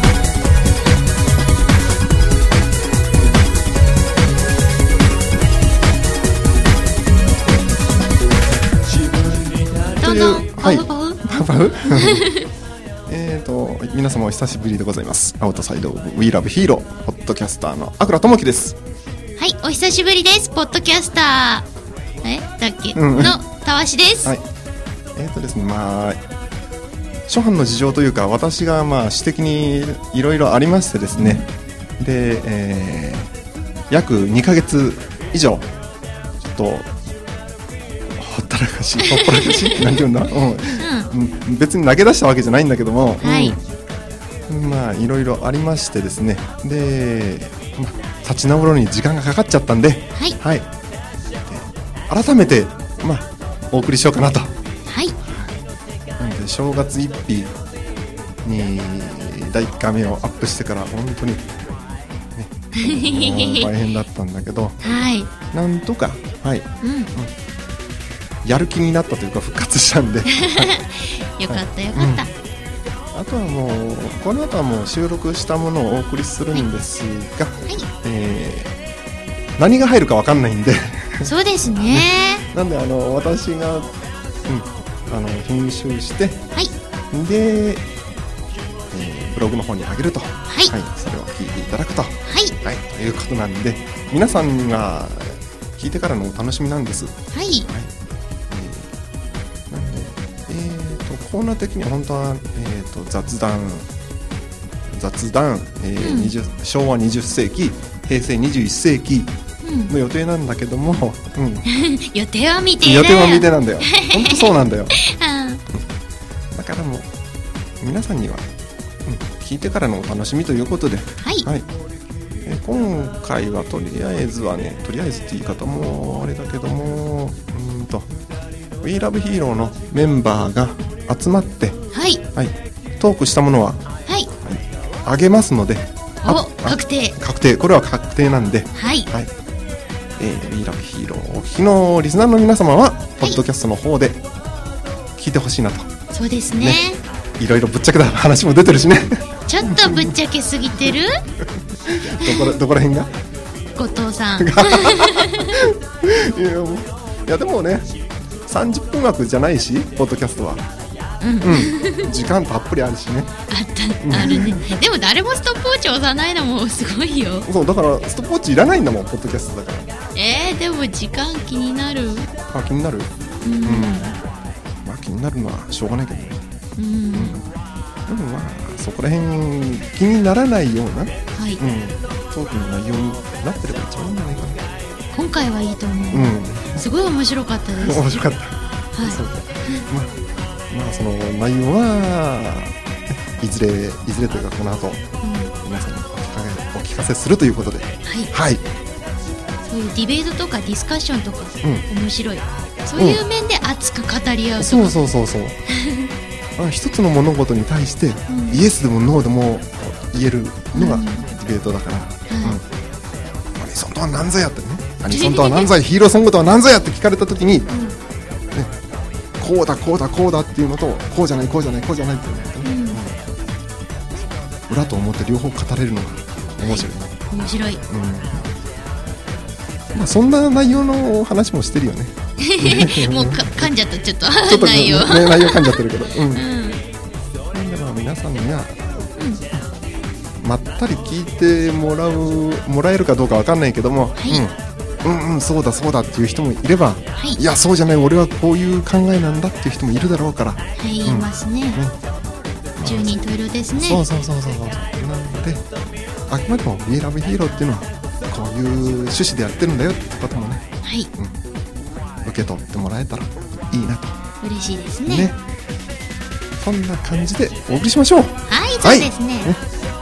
どんどん、はいパパフパフフ えっと皆様お久しぶりでございますアウトサイドオブ We Love Hero ポッドキャスターのあくらともきですはい、お久しぶりです。ポッドキャスター、えだっけ、うんの、たわしです。はいえっ、とですねまあ初版の事情というか私がまあ私的にいろいろありましてですねで、えー約2ヶ月以上ちょっとほったら かしほったらかしなんていうんだ、うん、ううん別に投げ出したわけじゃないんだけども、はいうんまあいろいろありましてですねで、まあ立ち直るのに時間がかかっちゃったんで、ん。はい、はい、で改めて、まあ、お送りしようかなとはい、なので正月一日に第1回目をアップしてから本当に、ね、もう大変だったんだけど はい、なんとか、はい、うん。やる気になったというか復活したんで。よかった、よかった。あとはもうこの後はもう収録したものをお送りするんですが、えー何が入るかわかんないんで はい、そうですね。なんであの私が、うん、あの編集してはい、で、えーブログの方に上げると、いそれを聞いていただくと、ははい、い、ということなんで皆さんが聞いてからのお楽しみなんです。ははい、 いえーなんで、えー、とコーナー的には本当は、えー、と雑談雑談、えーうん20昭和20世紀平成21世紀うん。の予定なんだけども、 うん、予定は見て予定は未定ななんだよ本当そうなんだよい。だからもう皆さんには、うん、聞いてからのお楽しみということで、はい、はいえー今回はとりあえずはねとりあえずって言い方もあれだけどもうーんと「WeLoveHero」のメンバーが集まって、はい、はい、トークしたものは、ははい、い、あげますのであお、あ確定。確定これは確定なんで、はい、はいえー、WeLoveHero を昨日リスナーの皆様はポッドキャストの方で聞いてほしいなと、そうですね。いろいろぶっちゃけた話も出てるし ねちょっとぶっちゃけすぎてるどこらどこら辺が後藤さん。いやもういやでもね30分枠じゃないしポッドキャストは、うん、時間たっぷりあるしねあったあるねでも誰もストップウォッチ押さないのもすごいよそうだからストップウォッチいらないんだもんポッドキャストだかえー、でも時間気になるらあ気になるうんまあ気になるのはしょうがないけどねうんでもまあそこら辺気にならないような、うん、はいトークの内容になってれば一番いいんじゃないかな今回はいいと思う、すごい面白かったですうん 面白かったそうはかまあまあその内容はいずれいずれというかこの後い、うん皆さんにお聞かせお聞かせするということではい、はいそういうディベートとかディスカッションとか、う面白いそういう面で熱く語り合うとか、そうそうそうそう あ一つの物事に対して、んイエスでもノーでも言えるのがうんディベートだから、はいうんアニソンとは何ぞやってねアニソンとは何ぞやヒーローソングとは何ぞやって聞かれた時に、ね、こうだこうだこうだっていうのとこうじゃないこうじゃないこうじゃないっていうのと、んうん裏と表両方語れるのが面白いな、面白いまあ、そんな内容の話もしてるよね もうか噛んじゃったちょっとちょっとね 内容、ね内容噛んじゃってるけど、うんうんだから皆さんには、まったり聞いてもらうもらえるかどうかわかんないけども、いうん、うんうんそうだそうだっていう人もいれば、はいやそうじゃない俺はこういう考えなんだっていう人もいるだろうから、はい言いますね、十人十色ですねそうそうそうそうそうなのであくまでも「We Love Hero」っていうのはこういう趣旨でやってるんだよってこともねはい受け取ってもらえたらいいなと嬉しいですねねそんな感じでお送りしましょうはいそうですね、